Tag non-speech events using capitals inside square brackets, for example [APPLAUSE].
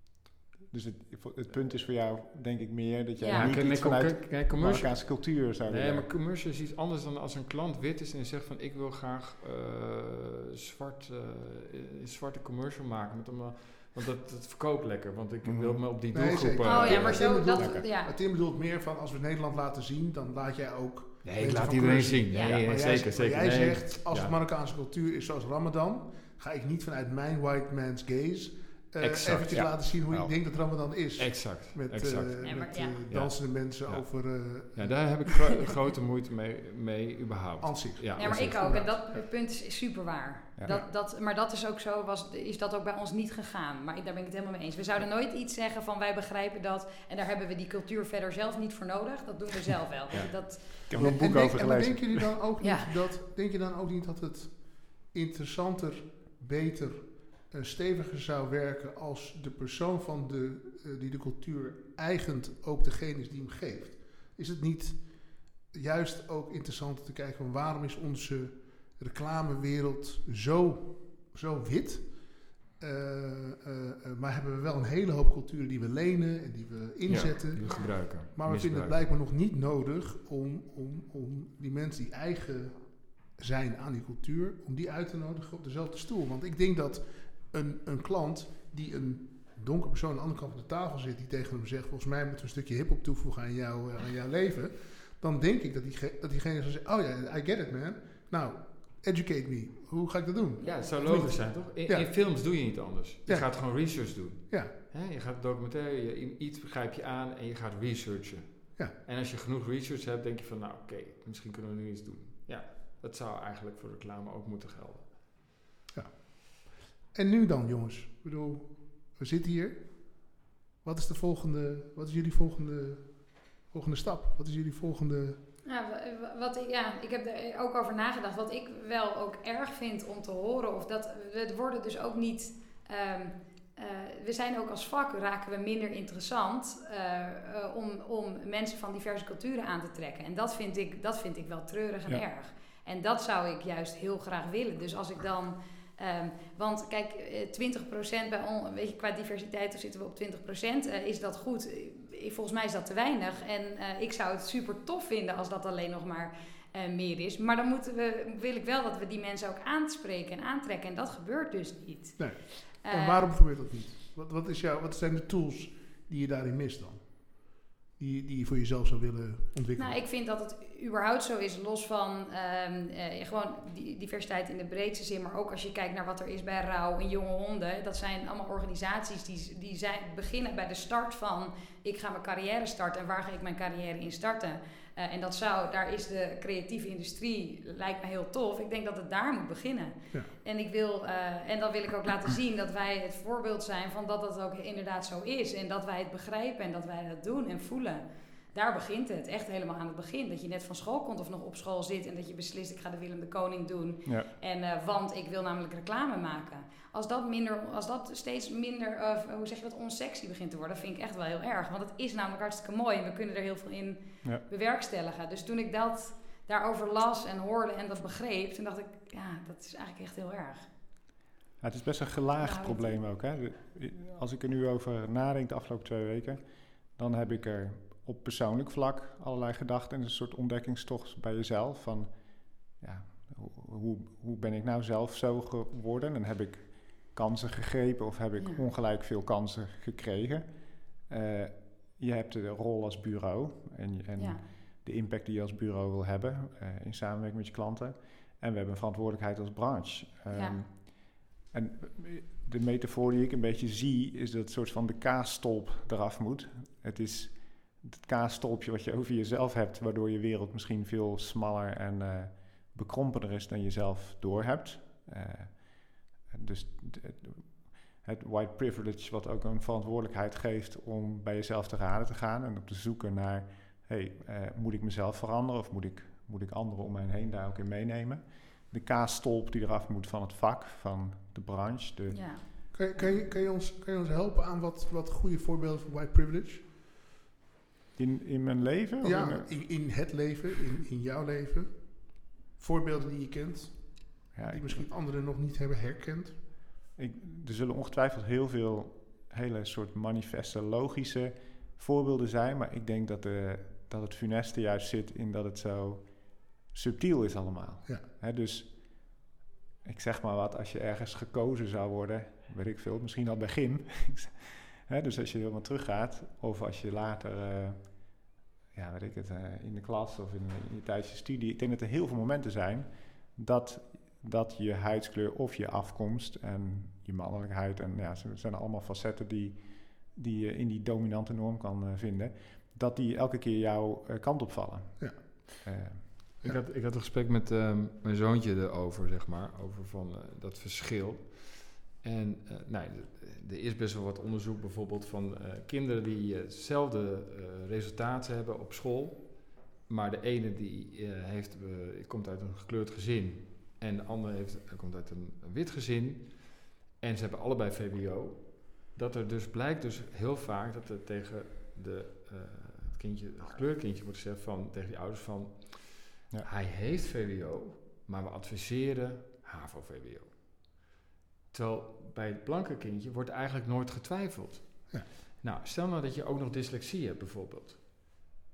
Dus het, het punt is voor jou, denk ik, meer dat jij Ja. niet nee, iets vanuit kijk, commercial, Marokkaanse cultuur zou nee, maar commercial is iets anders dan als een klant wit is en zegt van ik wil graag eh, zwart, eh, een zwarte commercial maken. Met allemaal, want dat, dat verkoopt lekker, want ik Mhm. wil me op die Nee, doelgroep... zeker. eh, Oh ja, maar Tim zo, bedoelt- dat, ja. Tim bedoelt meer van, als we Nederland laten zien, dan laat jij ook... Nee, Mensen ik laat iedereen zien. Ja. Maar zeker, jij, zeker. maar jij Nee. zegt, als Ja. het Marokkaanse cultuur is zoals Ramadan, ga ik niet vanuit mijn white man's gaze eh Exact, eventjes ja. laten zien hoe Nou. ik denk dat Ramadan is. Exact, Met, exact. eh, maar eh, dansende mensen Ja. over eh Ja, daar heb ik gro- [LAUGHS] grote moeite mee, mee überhaupt. aan zich. Ja, maar ik ook. En dat punt is, super waar. Ja. Dat, dat, maar dat is ook zo, was, is dat ook bij ons niet gegaan. Maar ik, daar ben ik het helemaal mee eens. We zouden nooit iets zeggen van wij begrijpen dat. En daar hebben we die cultuur verder zelf niet voor nodig. Dat doen we zelf wel. Ja. Dat, Ik heb er een En boek denk- over gelezen. denken jullie dan ook [LAUGHS] niet Ja. dat denk je dan ook niet dat het interessanter, beter, eh, steviger zou werken als de persoon van de, eh, die de cultuur eigent ook degene is die hem geeft? Is het niet juist ook interessant om te kijken van waarom is onze reclamewereld zo, zo wit? Eh, eh, eh, maar hebben we wel een hele hoop culturen die we lenen en die we inzetten. Ja, die we gebruiken. Maar we vinden het blijkbaar nog niet nodig om, om, om die mensen die eigen zijn aan die cultuur, om die uit te nodigen op dezelfde stoel. Want ik denk dat een, een klant die een donkere persoon aan de andere kant van de tafel zit, die tegen hem zegt, volgens mij moeten we een stukje hip-hop toevoegen aan, jou, eh, aan jouw leven, dan denk ik dat, die, dat diegene zou zeggen, oh ja, I get it man. Nou, educate me. Hoe ga ik dat doen? Ja, het zou logisch zijn, toch? In, Ja. in films doe je niet anders. Je Ja. gaat gewoon research doen. Ja? Je gaat documentaire, je, iets begrijp je aan en je gaat researchen. Ja. En als je genoeg research hebt, denk je van, nou oké, misschien kunnen we nu iets doen. Ja, dat zou eigenlijk voor reclame ook moeten gelden. En nu dan, jongens? Ik bedoel, we zitten hier. Wat is de volgende, wat is jullie volgende, volgende stap? Wat is jullie volgende... ja, wa- wa- wat ik, ja, ik heb er ook over nagedacht. Wat ik wel ook erg vind om te horen, of dat we worden dus ook niet. ehm, eh, we zijn ook als vak raken we minder interessant eh, eh, om, om mensen van diverse culturen aan te trekken. En dat vind ik, dat vind ik wel treurig en Ja. erg. En dat zou ik juist heel graag willen. Dus als ik dan. Ehm, want kijk, eh, 20% bij on, weet je, qua diversiteit zitten we op 20%. Eh, is dat goed? Eh, Volgens mij is dat te weinig. En eh, ik zou het super tof vinden als dat alleen nog maar eh, meer is. Maar dan moeten we, wil ik wel dat we die mensen ook aanspreken en aantrekken. En dat gebeurt dus niet. Nee. Eh, en waarom gebeurt dat niet? Wat, wat, is jouw, wat zijn de tools die je daarin mist dan? Die, die je voor jezelf zou willen ontwikkelen? Nou, ik vind dat het überhaupt zo is, los van ehm, eh, gewoon die diversiteit in de breedste zin, maar ook als je kijkt naar wat er is bij Rauw en Jonge Honden. Dat zijn allemaal organisaties die, die zijn, beginnen bij de start van ik ga mijn carrière starten en waar ga ik mijn carrière in starten. Eh, en dat zou, daar is de creatieve industrie, lijkt me heel tof. Ik denk dat het daar moet beginnen. Ja. En, ik wil, eh, en dan wil ik ook laten [CLEARS THROAT] zien dat wij het voorbeeld zijn van dat dat ook inderdaad zo is. En dat wij het begrijpen en dat wij dat doen en voelen. Daar begint het, echt helemaal aan het begin. Dat je net van school komt of nog op school zit en dat je beslist, ik ga de Willem de Koning doen. Ja. En, eh, want ik wil namelijk reclame maken. Als dat, minder, als dat steeds minder, eh, hoe zeg je dat, onsexy begint te worden, vind ik echt wel heel erg. Want het is namelijk hartstikke mooi en we kunnen er heel veel in Ja. bewerkstelligen. Dus toen ik dat daarover las en hoorde en dat begreep, toen dacht ik, ja, dat is eigenlijk echt heel erg. Ja, het is best een gelaagd probleem ook. Hè? Als ik er nu over nadenk de afgelopen twee weken, dan heb ik er op persoonlijk vlak allerlei gedachten en een soort ontdekkingstocht bij jezelf. Van ja, hoe, hoe, ben ik nou zelf zo geworden? En heb ik kansen gegrepen of heb ik Ja. ongelijk veel kansen gekregen? Eh, je hebt de rol als bureau en, en ja. de impact die je als bureau wil hebben eh, in samenwerking met je klanten. En we hebben een verantwoordelijkheid als branche. Ja. Ehm, En de metafoor die ik een beetje zie, is dat soort van de kaasstolp eraf moet. Het is het kaasstolpje wat je over jezelf hebt, waardoor je wereld misschien veel smaller en eh bekrompener is dan je zelf doorhebt. Eh, dus d- het white privilege, wat ook een verantwoordelijkheid geeft om bij jezelf te raden te gaan en op te zoeken naar, hey, eh, moet ik mezelf veranderen of moet ik, moet ik anderen om mij heen daar ook in meenemen? De kaasstolp die eraf moet van het vak, van de branche. De, ja. Kan, je- kan, je, kan, je ons, kan je ons helpen aan wat, wat goede voorbeelden van white privilege? In, in mijn leven? Ja, eh, in, in het leven, in, in jouw leven. Voorbeelden die je kent, ja, die ik- misschien anderen nog niet hebben herkend. Ik, er zullen ongetwijfeld heel veel hele soort manifeste, logische voorbeelden zijn. Maar ik denk dat, de, dat het funeste juist zit in dat het zo subtiel is allemaal. Ja. Dus ik zeg maar wat, als je ergens gekozen zou worden, weet ik veel, misschien al bij Gim. [LAUGHS] Dus als je helemaal teruggaat, of als je later, eh, ja, weet ik het, eh, in de klas of in, in tijdens je studie. Ik denk dat er heel veel momenten zijn dat dat je huidskleur of je afkomst en je mannelijkheid, en ja, het zijn allemaal facetten die, die je in die dominante norm kan eh, vinden, dat die elke keer jouw eh, kant opvallen. Ja. Ik had, ik had een gesprek met mijn zoontje erover, zeg maar, over van, dat verschil. En eh, nou, er is best wel wat onderzoek bijvoorbeeld van eh, kinderen die hetzelfde eh, resultaten hebben op school. Maar de ene die heeft, komt uit een gekleurd gezin en de andere heeft, komt uit een wit gezin. En ze hebben allebei VWO. Dat er dus blijkt dus heel vaak dat er tegen de, het, kindje, het gekleurd kindje wordt gezegd van, tegen die ouders van... Ja. Hij heeft VWO, maar we adviseren HAVO-VWO. Terwijl bij het blanke kindje wordt eigenlijk nooit getwijfeld. Ja. Nou, stel nou dat je ook nog dyslexie hebt bijvoorbeeld.